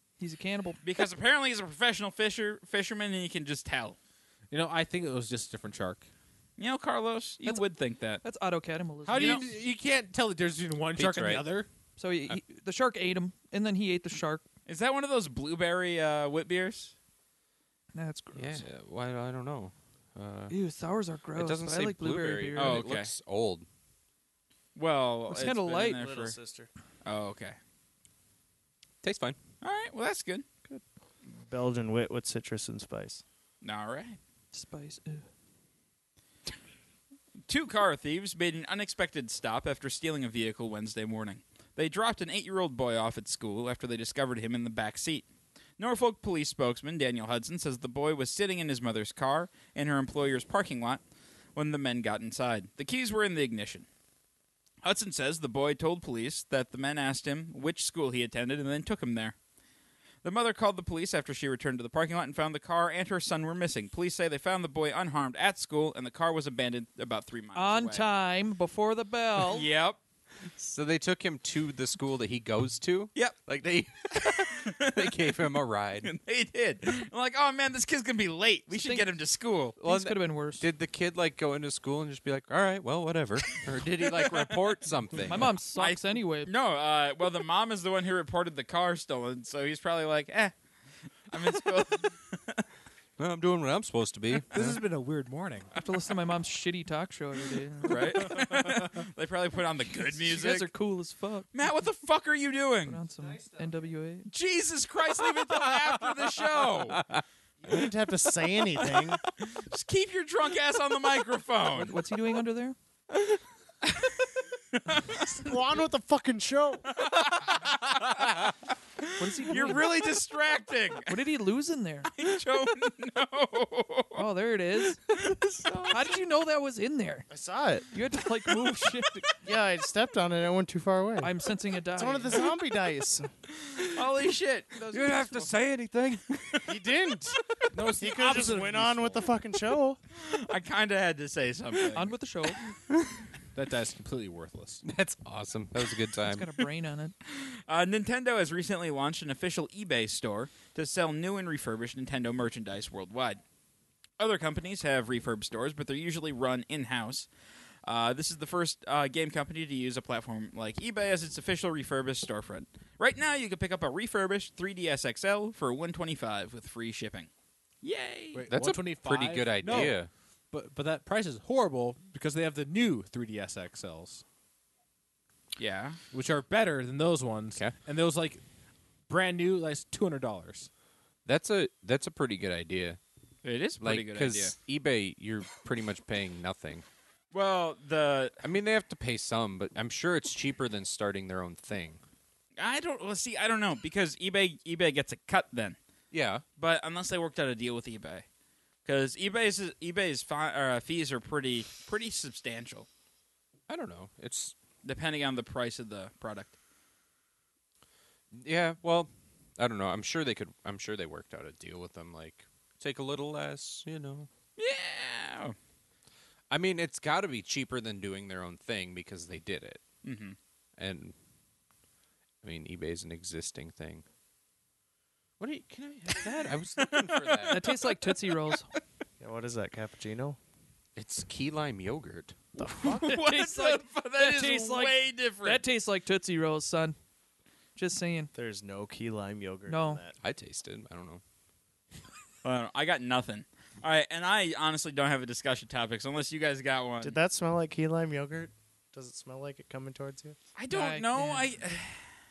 He's a cannibal. because apparently he's a professional fisher fisherman and he can just tell. You know, I think it was just a different shark. You know, Carlos, you That's- would think that. That's auto cannibalism. How do You you? know- you can't tell the difference between one Pete's shark and right. Uh-huh. the other. So he, he, the shark ate him, and then he ate the shark. Is that one of those blueberry uh, whip beers? That's gross. Yeah. Why? I don't know. Uh, Ew, sours are gross. it doesn't but say I like blueberry, beer. and Oh, it okay. looks old. Well, Looks it's kinda been in light, there for- sister. Oh, okay. Tastes fine. All right. Well, that's good. Belgian wit with citrus and spice. All right. Spice. Ew. Two car thieves made an unexpected stop after stealing a vehicle Wednesday morning. They dropped an eight-year-old boy off at school after they discovered him in the back seat. Norfolk police spokesman Daniel Hudson says the boy was sitting in his mother's car in her employer's parking lot when the men got inside. The keys were in the ignition. Hudson says the boy told police that the men asked him which school he attended and then took him there. The mother called the police after she returned to the parking lot and found the car and her son were missing. Police say they found the boy unharmed at school and the car was abandoned about three miles On away. time, before the bell. Yep. So they took him to the school that he goes to. Yep. Like they, they gave him a ride. And they did. I'm like, oh man, this kid's gonna be late. We should Think- get him to school. Well, Things could have been worse. Did the kid like go into school and just be like, "All right, well, whatever," or did he like report something? My mom sucks anyway. No, uh, well, the mom is the one who reported the car stolen, so he's probably like, eh, I'm in school. No, I'm doing what I'm supposed to be. This has been a weird morning. I have to listen to my mom's shitty talk show every day. right? they probably put on the good You guys music. are cool as fuck. Matt, what the fuck are you Put doing? on some NWA. Jesus Christ, leave it till after the show. You didn't have to say anything. Just keep your drunk ass on the microphone. What's he doing under there? Go on with the fucking show. What is he? You're doing? really distracting. What did he lose in there? I don't know. Oh, there it is. How did you know that was in there? I saw it. You had to like move shit. Yeah, I stepped on it and it went too far away. I'm sensing a die. it's one of the zombie dice. Holy shit. You didn't have to say anything. He didn't. No, it's He the could have just opposite of went on with the useful. fucking show. I kind of had to say something. On with the show. It's That die's completely worthless. That's awesome. That was a good time. got a brain on it. Uh, Nintendo has recently launched an official eBay store to sell new and refurbished Nintendo merchandise worldwide. Other companies have refurb stores, but they're usually run in house. Uh, this is the first uh, game company to use a platform like eBay as its official refurbished storefront. Right now, you can pick up a refurbished 3DS XL for 125 with free shipping. Yay! Wait, That's a 125? pretty good No, idea. but but that price is horrible because they have the new 3DS XLs, Yeah. which are better than those ones. 'Kay. And those like brand new, like two hundred dollars. That's a that's a pretty good idea. It is a pretty Like good idea. because eBay, you're pretty much paying nothing. Well, the I mean, they have to pay some, but I'm sure it's cheaper than starting their own thing. I don't well see I don't know because eBay eBay gets a cut then, Yeah, but unless they worked out a deal with eBay, because eBay's eBay's fi- uh, fees are pretty pretty substantial I don't know. It's depending on the price of the product. yeah. Well, I don't know. I'm sure they could. I'm sure they worked out a deal with them. Like take a little less. You know. Yeah. I mean, it's got to be cheaper than doing their own thing because they did it. Mm-hmm. And I mean, eBay's an existing thing. What are you, can I have that? I was looking for that. That tastes like Tootsie Rolls. Yeah, what is that cappuccino? It's key lime yogurt. What tastes the like- fu- that that is tastes like- way different. That tastes like Tootsie Rolls, son. Just saying. There's no key lime yogurt. No. in that. I tasted. I don't know. Uh, I got nothing. All right, and I honestly don't have a discussion topic, so unless you guys got one. Did that smell like key lime yogurt? Does it smell like it coming towards you? I don't I- know. yeah. I